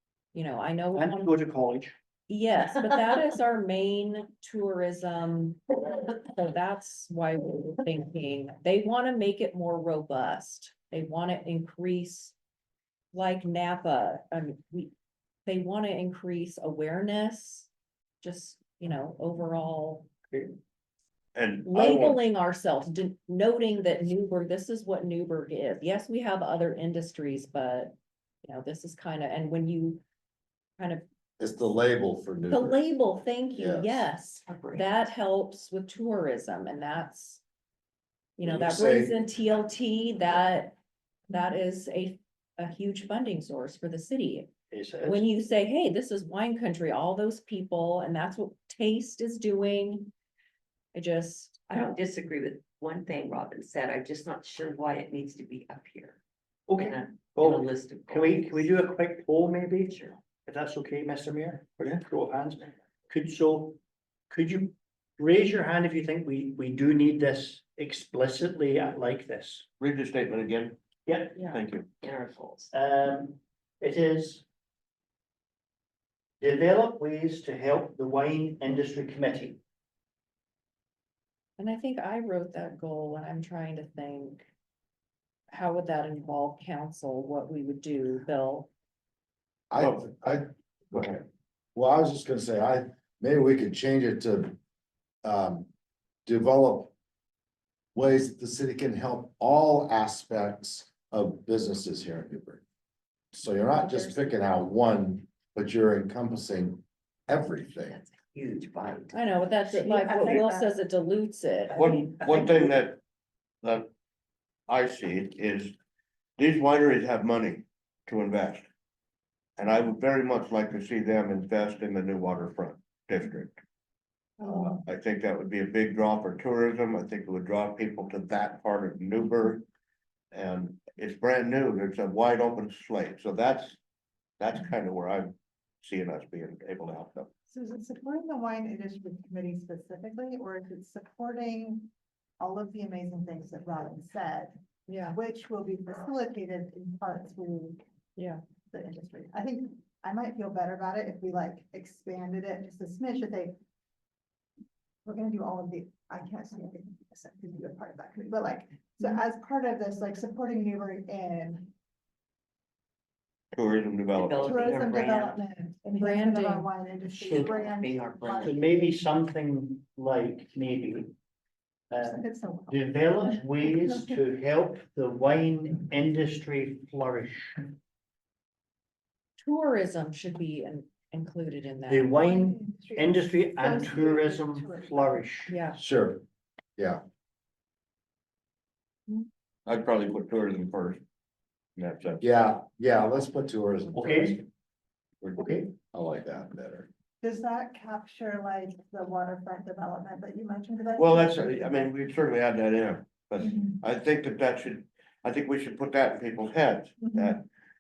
You know, I know. I'm going to college. Yes, but that is our main tourism. So that's why we we're thinking, they want to make it more robust. They want to increase. Like Napa, um, we, they want to increase awareness. Just, you know, overall And. I don't want- labeling ourselves, de- noting that Newburgh, this is what Newburgh is. Yes, we have other industries, but. You know, this is kind of, and when you kind of It's the label for The new, label, thank you, Yes. yes, that helps with tourism and that's. You know, When you that brings say- in TLT, that, that is a, a huge funding source for the city. He says. When you say, hey, this is wine country, all those people, and that's what taste is doing. I just, I don't disagree with one thing Robin said, I'm just not sure why it needs to be up here in Okay, a, in a well, list of. can we, can we do a quick poll maybe? Sure. If that's okay, Mr. Mayor, Oh, we're gonna throw up hands. Could so, could you raise your hand if you think we, we do need this explicitly like this? Read the statement again, Yeah, yeah. thank you. In our goals. Um, it is. Develop ways to help the wine industry committee. And I think I wrote that goal when I'm trying to think. How would that involve council, what we would do, Bill? I, Oh. I, go ahead. Well, I was just gonna say, I, maybe we could change it to, um, develop. Ways that the city can help all aspects of businesses here in Newburgh. So you're not just picking out one, but you're encompassing everything. That's a huge bite. I know, but that's Yeah, like I what think Will that- says, it dilutes it. One, one thing that, that I see is these wineries have money to invest. And I would very much like to see them invest in the new waterfront district. Um, Uh, I think that would be a big draw for tourism. I think it would draw people to that part of Newburgh. And it's brand new. There's a wide open slate. So that's, that's kind of where I'm seeing us being able to help them. So is it supporting the wine industry committee specifically, or is it supporting all of the amazing things that Robin said, Yeah, which will be facilitated in part through yeah. the industry? I think I might feel better about it if we like expanded it just a smidge, if they we're gonna do all of the, I can't see anything except to be a part of that committee, but like, so as part of this, like supporting Newbury in Tourism development. Developing our tourism brand. development, enhancement of our Branding. wine industry, Should brand. be our So brand. maybe something like maybe. Uh, It's so- Develop ways to help the wine industry flourish. Tourism should be in- included in The that. wine industry and Associated with tourism tourism. flourish. Yeah, Sure, I'd probably put tourism first. in that sense. yeah, yeah, let's put tourism. Okay. first. Okay, I like that better. Does that capture like the waterfront development that you mentioned? 'Cause I Well, think- that's, I mean, we certainly add that in, but Mhm, I think that that should, I think we should put that in people's heads, mhm, that